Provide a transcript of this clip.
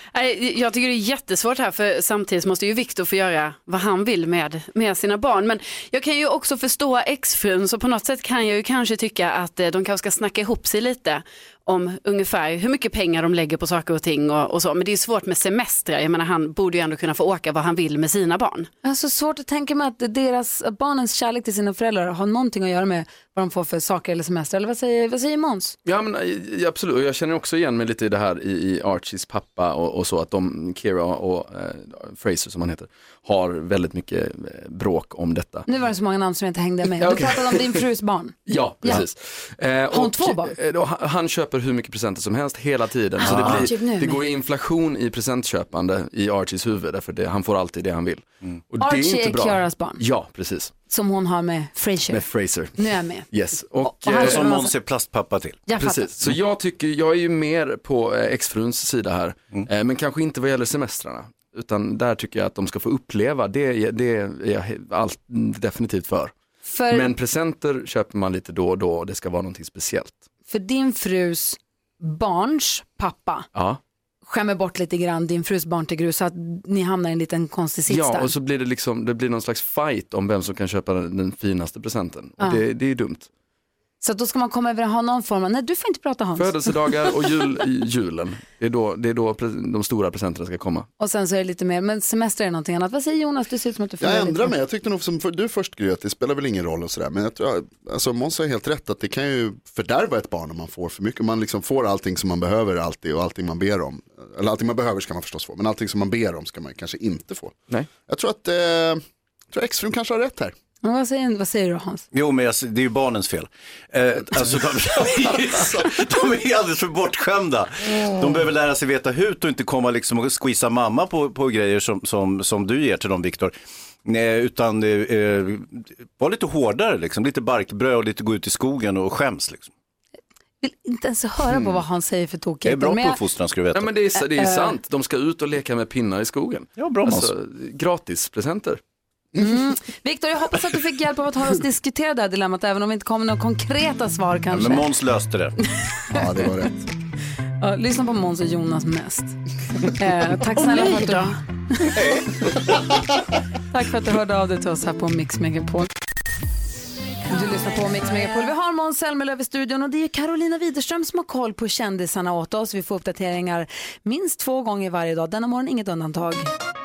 Nej, Jag tycker det är jättesvårt här för samtidigt måste ju Viktor få göra vad han vill med, med sina barn. Men jag kan ju också förstå exfrun så på något sätt kan jag ju kanske tycka att eh, de kanske ska snacka ihop sig lite om ungefär hur mycket pengar de lägger på saker och ting och, och så. Men det är ju svårt med semestrar, jag menar han borde ju ändå kunna få åka vad han vill med sina barn. Jag har så Alltså, svårt att tänka mig att deras, att barnens kärlek till sina föräldrar har någonting att göra med vad de får för saker eller semester. Eller vad säger, vad säger Måns? Ja men eh, absolut, och jag känner också igen mig lite i det här i, i Archies pappa och, och så att de, Kira och eh, Fraser som han heter, har väldigt mycket eh, bråk om detta. Nu var det så många namn som jag inte hängde med. Ja, Du okej. pratade om din frus barn. Ja, Ja. precis. Eh, hon och, två barn? eh, då, han, han köper hur mycket presenter som helst hela tiden. Så Ah. det, Typ nu blir, det med. går ju inflation i presentköpande i Archies huvud, därför det, han får alltid det han vill. Och Mm. Archie det är, inte är bra. Kiaras barn. Ja, precis. Som hon har med Frasier. Med Fraser. Nu är jag med. Yes. Och, och han eh, som Måns är plastpappa till. Jag fattar. Precis, så jag tycker, jag är ju mer på eh, exfruns sida här, Mm. eh, men kanske inte vad gäller semestrarna. Utan där tycker jag att de ska få uppleva, det, det är jag he- allt, definitivt för. För- Men presenter köper man lite då och då och det ska vara någonting speciellt. För din frus barns pappa Ja. skämmer bort lite grann din frus barn till grus så att ni hamnar i en liten konstig sits Ja, där. och så blir det liksom, det blir någon slags fight om vem som kan köpa den, den finaste presenten. Ja. Och det, det är ju dumt. Så att då ska man komma över och ha någon form av, nej du får inte prata Hans. Födelsedagar och jul, i julen, det är då, det är då pre- de stora presenterna ska komma. Och sen så är det lite mer, men semester är någonting annat. Vad säger Jonas? Du ser ut som att du Jag funderar ändrar lite. mig, jag tyckte nog som för, du först Gry att det spelar väl ingen roll och sådär. Men jag tror, alltså Måns har helt rätt att det kan ju fördärva ett barn om man får för mycket. Om Man liksom får allting som man behöver alltid och allting man ber om. Eller allting man behöver ska man förstås få, men allting som man ber om ska man kanske inte få. Nej. Jag tror att eh, jag tror exfrun kanske har rätt här. Men vad, säger, vad säger du Hans? Jo, men jag, det är ju barnens fel. Eh, alltså, de, de är alldeles för bortskämda. De behöver lära sig veta hut och inte komma liksom och squeeza mamma på, på grejer som, som, som du ger till dem, Viktor. Nej, utan eh, var lite hårdare, liksom. lite barkbröd och lite gå ut i skogen och skäms. Liksom. vill inte ens höra på vad han säger för tokigt. Jag Mm. är bra Men på uppfostran, ska du veta. Ja, men det är, det är Eh, sant, de ska ut och leka med pinnar i skogen. Alltså, Ja, bra Gratispresenter. Mm. Viktor, jag hoppas att du fick hjälp av att höra oss diskutera det här dilemmat, även om vi inte kommer med några konkreta svar Ja, kanske. men Måns löste det. ja, det var rätt. Ja, lyssna på Måns och Jonas mest. Eh, tack Och snälla mig för att du... Tack för att du hörde av dig till oss här på Mix Megapol. Du lyssnar på Mix Megapol. Vi har Måns Zelmerlöw i studion och det är Carolina Widerström som har koll på kändisarna åt oss. Vi får uppdateringar minst två gånger varje dag. Denna morgon inget undantag.